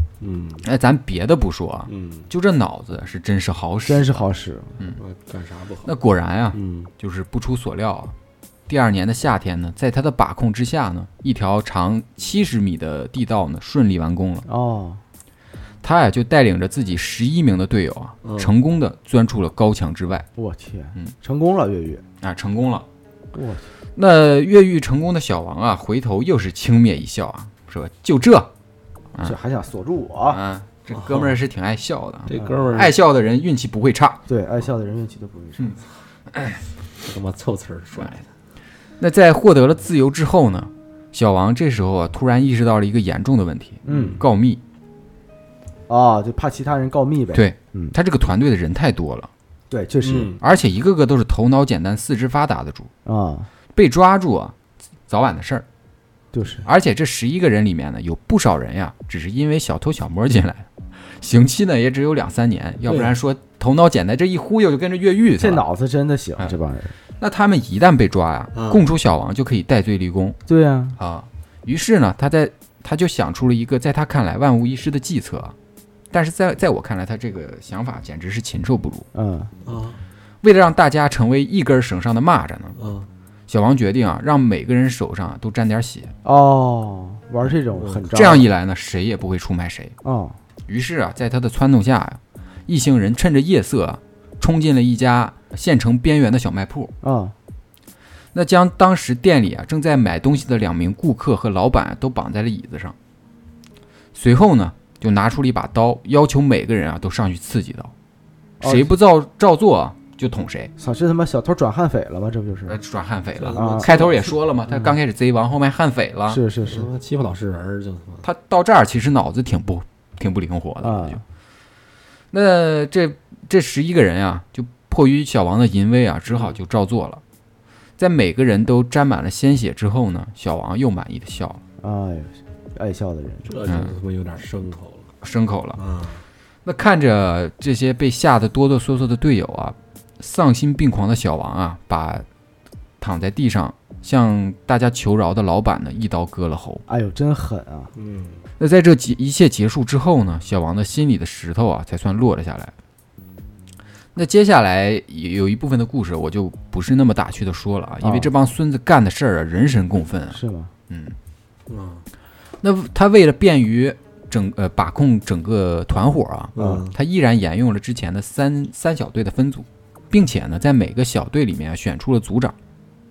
嗯哎，咱别的不说啊，嗯，就这脑子是真是好使。真是好使，我干啥不好？那果然啊，嗯，就是不出所料啊，第二年的夏天呢，在他的把控之下呢，一条长七十米的地道呢顺利完工了。哦，他呀就带领着自己十一名的队友啊，嗯成功的钻出了高墙之外我天嗯，成功了越狱，啊，成功了。我去，那越狱成功的小王啊，回头又是轻蔑一笑啊，说就这这还想锁住我？啊，这哥们儿是挺爱笑的啊，这哥们儿爱笑的人运气不会差。对，爱笑的人运气都不会差。他妈凑词儿甩哎的，那在获得了自由之后呢，小王这时候啊，突然意识到了一个严重的问题，嗯，告密。啊，就怕其他人告密呗。对嗯，他这个团队的人太多了，对，确实嗯而且一个个都是头脑简单、四肢发达的主，啊，被抓住啊，早晚的事儿。就是而且这十一个人里面呢，有不少人呀，只是因为小偷小摸进来的，刑期呢也只有两三年，要不然说头脑简单这一忽悠就跟着越狱去这了。脑子真的行哎，这帮人。那他们一旦被抓呀、嗯供出小王就可以戴罪立功对啊，啊。于是呢，他在他就想出了一个在他看来万无一失的计策啊，但是在在我看来，他这个想法简直是禽兽不如。嗯，啊为了让大家成为一根绳上的蚂蚱呢，啊，小王决定啊，让每个人手上啊都沾点血，哦，玩这种很这样一一来呢，谁也不会出卖谁。哦，于是啊，在他的撺掇下呀、一行人趁着夜色、啊、冲进了一家县城边缘的小卖铺。啊那将当时店里啊正在买东西的两名顾客和老板都绑在了椅子上。随后呢，就拿出了一把刀，要求每个人啊都上去刺几刀，哦谁不照照做啊就捅谁。操，这他妈小偷转悍匪了吗？这不就是呃，？转悍匪这了。他妈啊开头也说了嘛，他刚开始贼王，后面悍匪了。是是欺负是他妈欺负老实人儿，就他妈他到这儿其实脑子挺不挺不灵活的。啊就那这这十一个人啊，就迫于小王的淫威啊，只好就照做了。在每个人都沾满了鲜血之后呢，小王又满意的笑了，哎呦，爱笑的人，这就他妈有点牲口了牲口了。啊！那看着这些被吓得哆哆嗦嗦的队友啊，丧心病狂的小王啊，把躺在地上向大家求饶的老板呢，一刀割了喉。哎呦，真狠啊！嗯，那在这结一切结束之后呢，小王的心里的石头啊，才算落了下来。那接下来有有一部分的故事，我就不是那么打趣的说了啊，因为哦这帮孙子干的事儿啊，人神共愤啊。是吗？嗯，啊那他为了便于整呃把控整个团伙啊，嗯他依然沿用了之前的三三小队的分组，并且呢，在每个小队里面啊选出了组长，